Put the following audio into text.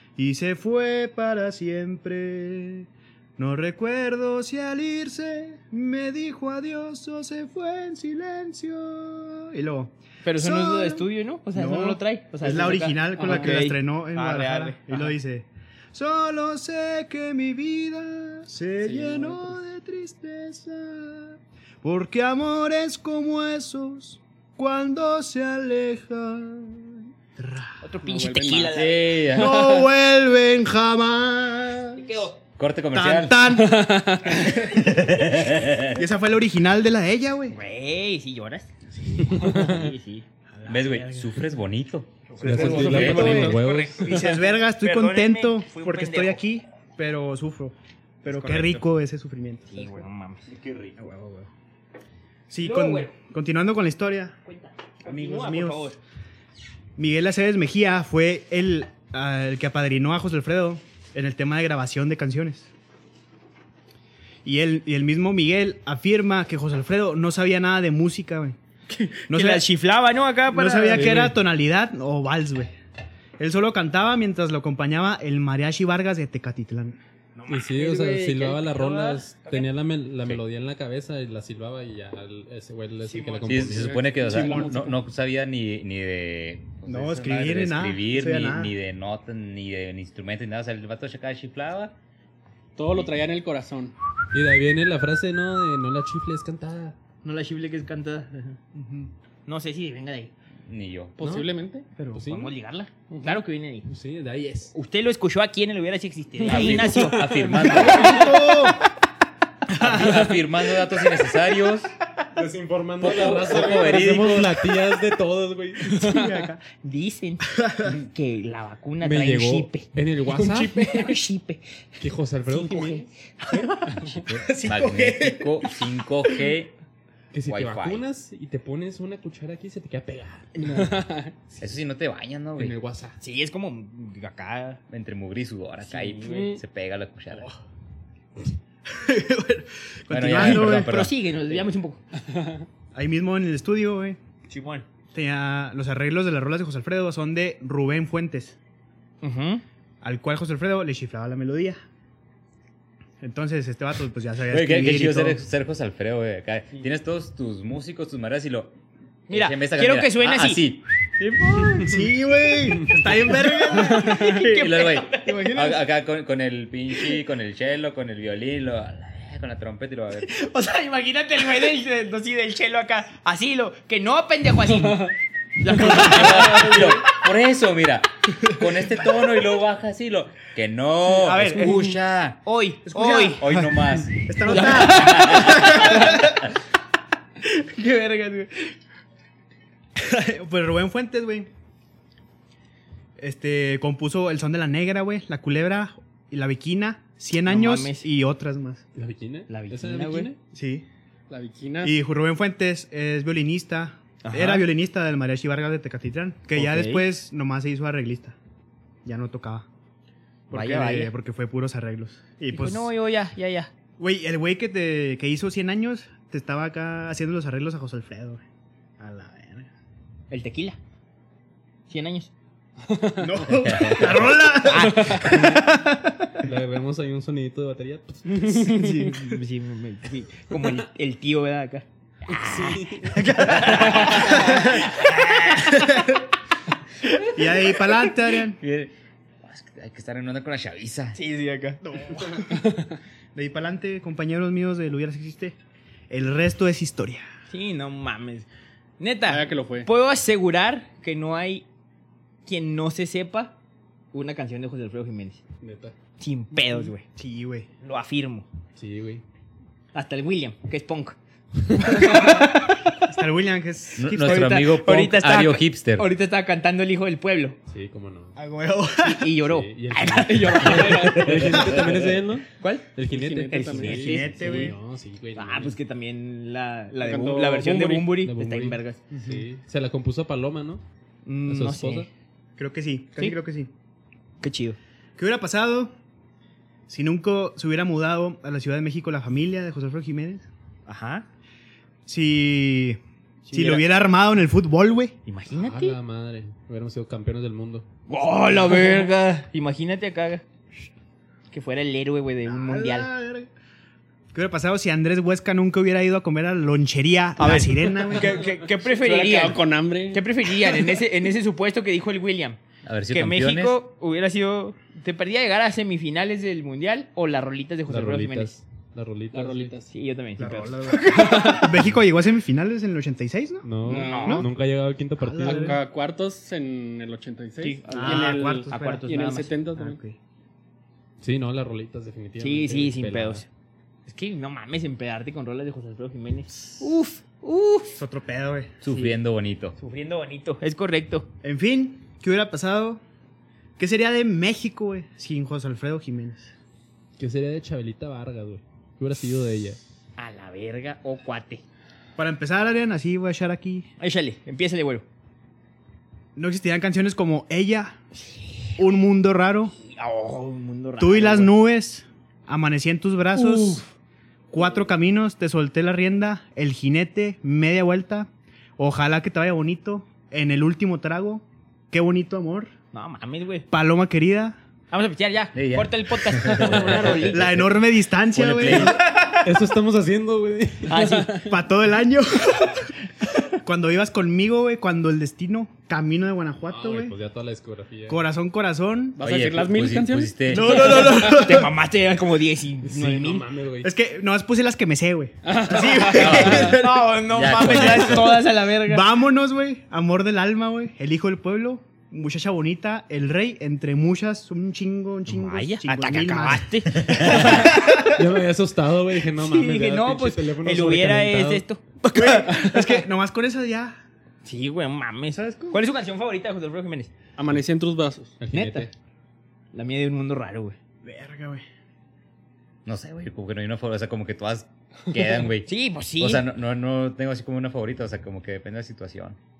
y se fue para siempre. No recuerdo si al irse me dijo adiós o se fue en silencio. Y luego, Pero eso no es lo de Sol. estudio, ¿no? O sea, eso No. no lo trae. O sea, es eso la acá. original con Ah, la que la ok. estrenó en Arre, Guadalajara. arre. Y lo Ajá. dice: Solo sé que mi vida se Sí, llenó de tristeza, porque amores como esos, cuando se alejan, Otro No pinche vuelven tequila. más. la- Sí, ya. no vuelven jamás. Corte comercial. Tan, tan. y esa fue la original de la de ella, güey. Güey, ¿sí lloras? Sí, sí. ¿Ves, güey? Sufres bonito. Gracias, Sufres Dylan, bonito, por güey. los huevos. Dices, verga, estoy Perdónenme, contento fui un porque estoy pendejo". aquí, pero sufro. Pero qué correcto. rico ese sufrimiento. Sí, güey, no mames. A huevo, güey. Sí, Luego, con- güey. continuando con la historia, Cuenta. amigos Continúa, por míos. favor. Miguel Aceves Mejía fue el, ah, el que apadrinó a José Alfredo en el tema de grabación de canciones. Y, él, y el mismo Miguel afirma que José Alfredo no sabía nada de música, güey. No, que sabía- la chiflaba, ¿no? Acá para... no sabía que era tonalidad o vals, güey. Él solo cantaba mientras lo acompañaba el mariachi Vargas de Tecatitlán. Y sí, o sea, güey, silbaba que- las que no va- rolas, tenía la, mel- la melodía en la cabeza y la silbaba y ya el- ese güey le decía que la Sí, componía. se supone que o sea, Sí, la no, música. no sabía ni, ni de... pues, No, esa escribir madre de ni nada, no escribir, sabía ni, nada. ni de notas, ni de instrumentos, ni nada. O sea, el vato chacaba chiflaba. Todo lo traía en el corazón. Y de ahí viene la frase, ¿no? De no la chifles cantada. No la chifle que es cantada. No sé si venga de ahí. Ni yo. Posiblemente. Pero Pues sí, ¿Podemos ligarla? Claro que viene de ahí. sí, de ahí es. Usted lo escuchó aquí en el hubiera si existido. Ah, Ahí Afir- nació. Afirmando. Afi- afirmando datos innecesarios. Desinformando la raza, güey. Hacemos latías de todos, güey. Dicen que la vacuna Me trae un llegó chipe. en el WhatsApp Un chipe. que José Alfredo Jiménez, Magnético 5G. que si te Wi-Fi. vacunas y te pones una cuchara aquí se te queda pegada Eso sí, no te bañas, ¿no, en el güey? WhatsApp. Sí, es como acá. Entre mugre y sudor acá Sí, y pff, güey. se pega la cuchara. Bueno, ya, Continuando, güey. perdón, perdón. Prosigue, nos desviamos un poco. Ahí mismo en el estudio, güey. Chimón. tenía- los arreglos de las rolas de José Alfredo son de Rubén Fuentes, al cual José Alfredo le chiflaba la melodía. Entonces este vato pues ya sabía Oye, qué, escribir qué y chido todo. ser, ser José Alfredo, güey. Acá tienes todos tus músicos, tus mareas y lo. Mira, Échame esta quiero que canción. suene Ah, así. así. Sí, güey. Está bien verga. Y luego, güey, ¿Te imaginas? a- acá con, con el pinche, con el cello, con el violín. lo- a la verga, Ay, con la trompeta y lo va a ver. O sea, imagínate el güey del, del, así del chelo acá. Así lo. Que no, pendejo, así. Ya con- Pero, por eso, mira, con este tono y luego baja así lo. Que no, A ver, escucha. Hoy, Escucha. hoy. Hoy nomás. Esta nota. Qué verga, güey. pues Rubén Fuentes, güey. Este compuso El son de la negra, güey, La culebra y La viquina, 100 No años mames. y otras más. ¿La bikina? La ¿Esa bikina, güey. Sí. La viquina. Y Rubén Fuentes es violinista. Ajá. Era violinista del Mariachi Vargas de Tecatitlán, que ya Ok. después nomás se hizo arreglista. Ya no tocaba. Porque, Vaya, vaya. porque fue puros arreglos. Y Dijo, pues, no, yo ya, ya, ya. güey, el güey que te que hizo 100 años te estaba acá haciendo los arreglos a José Alfredo, güey. A la verga. El tequila. 100 años. No, la rola. Le vemos ahí un sonidito de batería. pues, sí, sí, me- sí. Como el, el tío, ¿verdad? Acá. Ah. y ahí para adelante, Adrián. Mire, es que Hay que estar en onda con la chaviza. Sí, sí, acá. De ahí para adelante, compañeros míos del Hubiera Si Existe. El resto es historia. Sí, no mames. Vaya Neta, que lo fue. puedo asegurar que no hay quien no se sepa una canción de José Alfredo Jiménez. Neta. Sin pedos, güey. Sí, güey. Lo afirmo. Sí, güey. Hasta el William, que es punk. Hasta el William, que es N- hipster. Nuestro Ahorita- amigo Punk, ahorita está- Ario Hipster. Ahorita estaba cantando El Hijo del Pueblo Sí, cómo no. A huevo. y, y lloró. Sí, y el, jinete- el jinete también es de él, ¿no? ¿Cuál? El jinete. jinete El también. jinete. Jinete, Sí, güey. no, sí, güey. Ah, pues que también la, la, de Cantó Bum- la versión de Bumburi Bunbury. De está Bunbury. en vergas. Sí. Se la compuso a Paloma, ¿no? Mm, A su no esposa. sé. Creo que sí, casi ¿Sí? creo que sí. Qué chido. ¿Qué hubiera pasado si nunca se hubiera mudado a la Ciudad de México la familia de José Alfredo Jiménez? Ajá. Si, si, hubiera- lo hubiera armado en el fútbol, güey. A Imagínate. la madre. Hubiéramos sido campeones del mundo. ¡Oh, la verga! Imagínate acá que fuera el héroe, güey, de un A mundial. la verga. ¿Qué hubiera pasado si Andrés Huesca nunca hubiera ido a comer a la lonchería a A la ver. sirena, güey? ¿Qué, qué- qué Se hubiera preferirían? quedado con hambre. ¿Qué preferirían en ese, en ese supuesto que dijo el William? A ver si que campeones. México hubiera sido... ¿Te perdía llegar a semifinales del mundial o las rolitas de José Las Alfredo Jiménez? rolitas. Las rolitas. Las rolitas. Sí, yo también. La sin pedos. rola, güey. México llegó a semifinales en el 86, ¿no? No, No. no, nunca ha llegado al quinto partido. verga. A, a cuartos en el 86. Sí. Y Ah, en el, cuartos, a cuartos Y en nada el más. 70 Ah, también. ok. Sí, no, las rolitas definitivamente. Sí, sí, sin Pelada. pedos. Es que no mames empedarte con rolas de José Alfredo Jiménez. Uf, uf. Es otro pedo, güey. Sufriendo bonito. Sufriendo bonito. Es correcto. En fin, ¿qué hubiera pasado? ¿Qué sería de México, güey, sin José Alfredo Jiménez? ¿Qué sería de Chabelita Vargas, güey? ¿Qué hubiera sido de ella? A la verga o cuate. Para empezar, Adrián, así voy a echar aquí Échale, empieza de güero. No existirían canciones como Ella, Un Mundo Raro, Oh, un mundo raro. Tú y las güey. nubes, Amanecí en tus brazos, Uf. Cuatro Caminos, Te solté la rienda, El Jinete, Media Vuelta, Ojalá que te vaya bonito, En el último trago, Qué bonito amor, No mames, güey. Paloma querida, Vamos a pichar ya. Sí, ya. Corta el podcast. La enorme distancia, Ponle güey, play. Eso estamos haciendo, güey. ah, sí. para todo el año. cuando ibas conmigo, güey, cuando el destino, Camino de Guanajuato, Ah, güey, Pues ya toda la discografía. Corazón, corazón. ¿Vas a decir pues, las mil pusi- canciones? pusiste- No, no, no, no. Te mamaste, eran como 19 Sí, no mil. mames, güey. Es que nomás puse las que me sé, güey. No, no Ya, mames, con- ya es todas a la verga. Vámonos, güey. Amor del alma, güey. El hijo del pueblo. Muchacha bonita. El rey. Entre muchas. Un chingo, un chingo. Vaya, chingos hasta que mil más. acabaste. Yo me había asustado, güey. Dije, no Sí, mames. dije, ya, no, pinche pues teléfono el hubiera es sobrecalentado. esto. Es que nomás con esas ya. Sí, güey, mames. ¿Sabes cómo? ¿Cuál es su canción favorita de José Alfredo Jiménez? Amanecí en tus brazos. El jinete. La mía de un mundo raro, güey. Verga, güey. No sé, güey. Como que no hay una favorita. O sea, como que todas quedan, güey. Sí, pues sí. O sea, no, no, no tengo así como una favorita. O sea, como que depende de la situación.